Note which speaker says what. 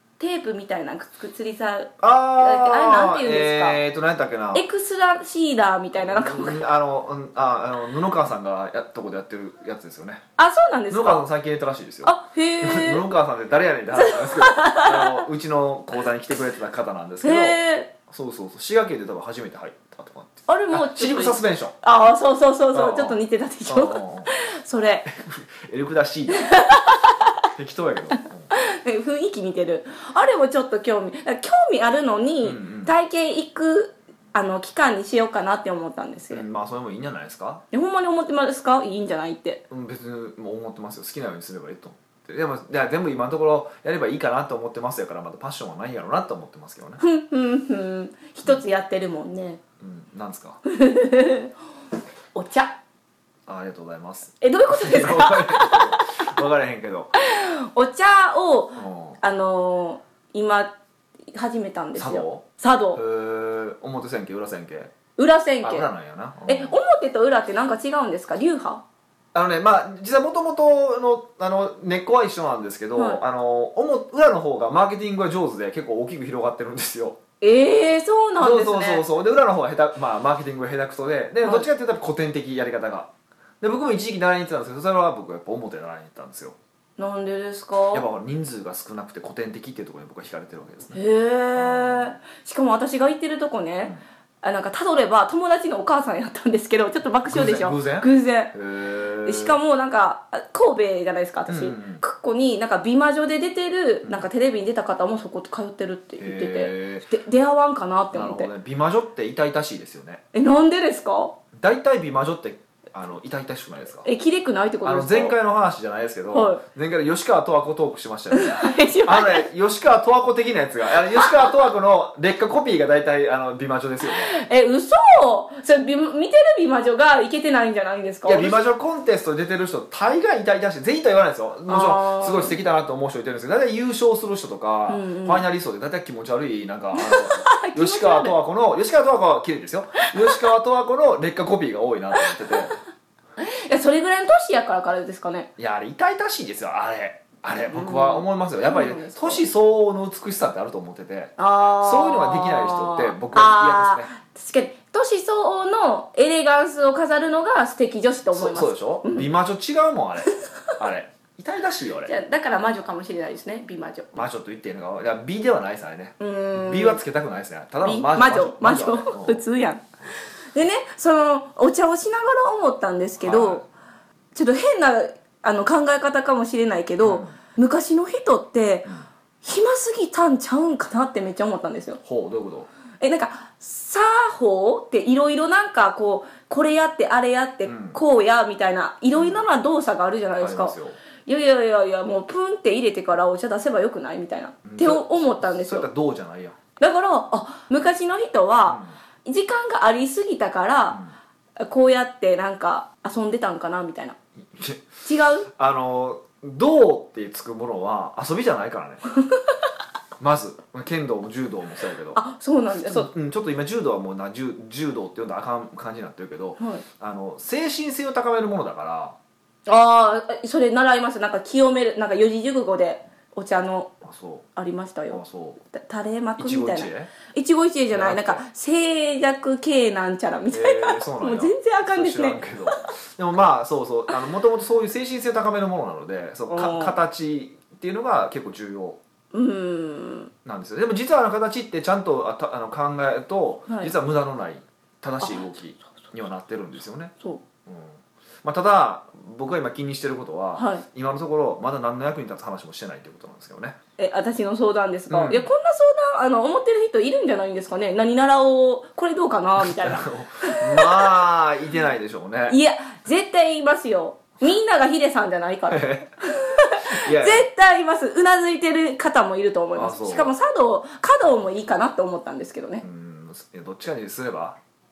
Speaker 1: テープみたいなのくつりさ
Speaker 2: あー
Speaker 1: あれなんて言うんですか
Speaker 2: えー、っと何やったっけな
Speaker 1: エクスラシーラーみたいななんか
Speaker 2: うんあのうんああの布川さんがやとこでやってるやつですよね
Speaker 1: あそうなんです
Speaker 2: 布川さ
Speaker 1: か
Speaker 2: ん最近入れたらしいです よ
Speaker 1: あへえ
Speaker 2: 布川さんって誰やねんって話なんです けどあのうちの講座に来てくれてた方なんですけど
Speaker 1: へえ
Speaker 2: そうそうそう滋賀県で多分初めて入ったとかって
Speaker 1: あれもう
Speaker 2: シ
Speaker 1: ち
Speaker 2: ル
Speaker 1: ょ
Speaker 2: ク
Speaker 1: っ
Speaker 2: サ
Speaker 1: と
Speaker 2: スペンション
Speaker 1: ああそうそうそう
Speaker 2: う
Speaker 1: そ
Speaker 2: ん
Speaker 1: うちょっと似てたでし
Speaker 2: うん
Speaker 1: ょ
Speaker 2: うんうん
Speaker 1: それ
Speaker 2: エルクダシーだ適当やけど、
Speaker 1: 雰囲気似てるあれもちょっと興味興味あるのに、
Speaker 2: うんうん
Speaker 1: 体験行くあの期間にしようかなって思ったんです
Speaker 2: う
Speaker 1: よ、
Speaker 2: んうんまあそれもいいんじゃないですか
Speaker 1: でほんまに思ってますかいいんじゃないって
Speaker 2: うん別にもう思ってますよ好きなようにすればいいと思ってでもいや全部今のところやればいいかなと思ってますやからまだパッションはないやろうなと思ってますけどね、
Speaker 1: ふんふんふん一つやってるもんね
Speaker 2: うん、なんですか
Speaker 1: お茶
Speaker 2: あありがとうございます
Speaker 1: えどういうことです
Speaker 2: 分
Speaker 1: か
Speaker 2: かれへんけど、
Speaker 1: お茶を
Speaker 2: うん
Speaker 1: あのー今始めたんですよ茶
Speaker 2: へ
Speaker 1: 道
Speaker 2: ー表千家裏千家
Speaker 1: 裏千
Speaker 2: あ
Speaker 1: 家
Speaker 2: 裏なんやなうん
Speaker 1: え表と裏ってなんか違うんですか流派
Speaker 2: あのねまあ実はもともとのあの根っこは一緒なんですけど、
Speaker 1: はい
Speaker 2: あのおも裏の方がマーケティングが上手で結構大きく広がってるんですよ
Speaker 1: えー、そうなんですね
Speaker 2: そうそうそうそうで裏の方は下手、まあ、マーケティングが下手くそでで、
Speaker 1: はい
Speaker 2: どっちかっていうと古典的やり方がで僕も一時期習いに行ってたんですけどそれは僕やっぱ表で習いに行ったんですよ
Speaker 1: なんでですか
Speaker 2: やっぱほら人数が少なくて古典的っていうところに僕は惹かれてるわけですね
Speaker 1: へえしかも私が行ってるとこね、あなんかたどれば友達のお母さんやったんですけどちょっと爆笑でしょ
Speaker 2: 偶然
Speaker 1: 偶然
Speaker 2: へー
Speaker 1: でしかもなんかあ神戸じゃないですか私、
Speaker 2: うんうん
Speaker 1: 過去になんか美魔女で出てるなんかテレビに出た方もそこ通ってるって言ってて、
Speaker 2: へ
Speaker 1: で出会わんかなっ
Speaker 2: ー
Speaker 1: て
Speaker 2: なる
Speaker 1: 思っ
Speaker 2: ほ
Speaker 1: て、
Speaker 2: どね美魔女って痛々しいですよね
Speaker 1: えなんでですか
Speaker 2: 大体美魔女ってあの痛々しくないですか
Speaker 1: えきれくないってこ
Speaker 2: あ
Speaker 1: とで
Speaker 2: の
Speaker 1: すか
Speaker 2: 前回の話じゃないですけど、
Speaker 1: はい
Speaker 2: 前回で吉川十和子トークしましたよね
Speaker 1: えしま
Speaker 2: あのね吉川十和子的なやつがあの吉川十和子の劣化コピーが大体あの美魔女ですよね
Speaker 1: え嘘それ美見てる美魔女がいけてないんじゃないんですか
Speaker 2: いや美魔女コンテストに出てる人大概痛々しい全員とは言わないですよもちろ
Speaker 1: あ
Speaker 2: ん
Speaker 1: ー
Speaker 2: すごい素敵だなと思う人いてるんですけど大体優勝する人とか、
Speaker 1: うんうん
Speaker 2: ファイナリストで大体気持ち悪いなんかあの
Speaker 1: 気持ち悪い
Speaker 2: 吉川十和子の吉川十和子は綺麗ですよ吉川十和子の劣化コピーが多いなと思ってて。
Speaker 1: いやそれぐらいの年やからからですかね
Speaker 2: いやあれ痛々しいですよあれあれ僕は思いますよやっぱり
Speaker 1: そうなんですか
Speaker 2: 年相応の美しさってあると思ってて
Speaker 1: あー
Speaker 2: そういうのができない人って僕は嫌
Speaker 1: あー確かに年相応のエレガンスを飾るのが素敵女子と思い
Speaker 2: そ
Speaker 1: ます
Speaker 2: そうでしょ美魔女違うもんあれあれ痛々しいよあ
Speaker 1: じゃ
Speaker 2: れ
Speaker 1: あだから魔女かもしれないですね美魔女
Speaker 2: 魔女と言っていいのかいや美ではないですあれね
Speaker 1: うーん
Speaker 2: 美はつけたくないですねただの
Speaker 1: 美
Speaker 2: 魔
Speaker 1: 魔
Speaker 2: 女
Speaker 1: 女魔女
Speaker 2: うん
Speaker 1: 普通やんでねそのお茶をしながら思ったんですけど、
Speaker 2: はい
Speaker 1: ちょっと変なあの考え方かもしれないけど、
Speaker 2: うん
Speaker 1: 昔の人って
Speaker 2: うん
Speaker 1: 暇すぎたんちゃうんかなってめっちゃ思ったんですよ
Speaker 2: ほうどういうこ
Speaker 1: えなんか作法っていろいろなんかこうこれやってあれやって
Speaker 2: うん
Speaker 1: こうやみたいないろいろな動作があるじゃない
Speaker 2: と
Speaker 1: ですか、
Speaker 2: よ
Speaker 1: いやいやいやいやもうプンって入れてからお茶出せばよくないみたいな、
Speaker 2: うん
Speaker 1: って思ったんです
Speaker 2: それや
Speaker 1: よ
Speaker 2: ったらどうじゃないやん
Speaker 1: だからあ昔の人は時間がありすぎたから、こうやってなんか遊んでたんかなみたいな
Speaker 2: うん
Speaker 1: 違う
Speaker 2: あの「どう」ってつくものは遊びじゃない からねまず剣道も柔道もそうやけど
Speaker 1: あそうなんだ
Speaker 2: ちょ
Speaker 1: そ
Speaker 2: っ
Speaker 1: う
Speaker 2: とうん、ちょっと今柔道はもうな柔柔道って呼んだらあかん感じになってるけど、
Speaker 1: はい
Speaker 2: あの精神性を高めるものだから
Speaker 1: ああそれ習いましたなんか清めるなんか四字熟語でお茶の
Speaker 2: あそ
Speaker 1: ありました
Speaker 2: うあ
Speaker 1: よ
Speaker 2: そ
Speaker 1: た垂れ幕
Speaker 2: う
Speaker 1: み
Speaker 2: 一期一
Speaker 1: たい
Speaker 2: 会
Speaker 1: な一期一会じゃない
Speaker 2: な
Speaker 1: なんん
Speaker 2: か
Speaker 1: か静寂系なんちゃらみたいな、
Speaker 2: えーそうなんや
Speaker 1: もう全然あかんです
Speaker 2: そう
Speaker 1: ね
Speaker 2: 知らんけどでもまあそうそうあのもともとそういう精神性を高めるものなのでそうか
Speaker 1: うん
Speaker 2: 形っていうのが結構重要
Speaker 1: うーん
Speaker 2: なんですよでも実はあの形ってちゃんとあたあの考えると、
Speaker 1: はい
Speaker 2: 実は無駄のない正しい動きにはなってるんですよね、
Speaker 1: そう
Speaker 2: うんまあ、ただ僕が今気にしてることは、
Speaker 1: はい
Speaker 2: 今のところまだ何の役に立つ話もしてないということなんですけどね
Speaker 1: え私の相談ですか、
Speaker 2: うん
Speaker 1: いやこんな相談あの思ってる人いるんじゃないんですかね何習おうこれどうかなみた いな
Speaker 2: まあいてないでしょうね
Speaker 1: いや絶対いますよみんながヒデさんじゃな いから絶
Speaker 2: いや
Speaker 1: 対いますうなずいてる方もいると思いま
Speaker 2: あそ
Speaker 1: す
Speaker 2: う
Speaker 1: しかも茶道華道もいいかなって思ったんですけどね
Speaker 2: うんいやどっちかにすれば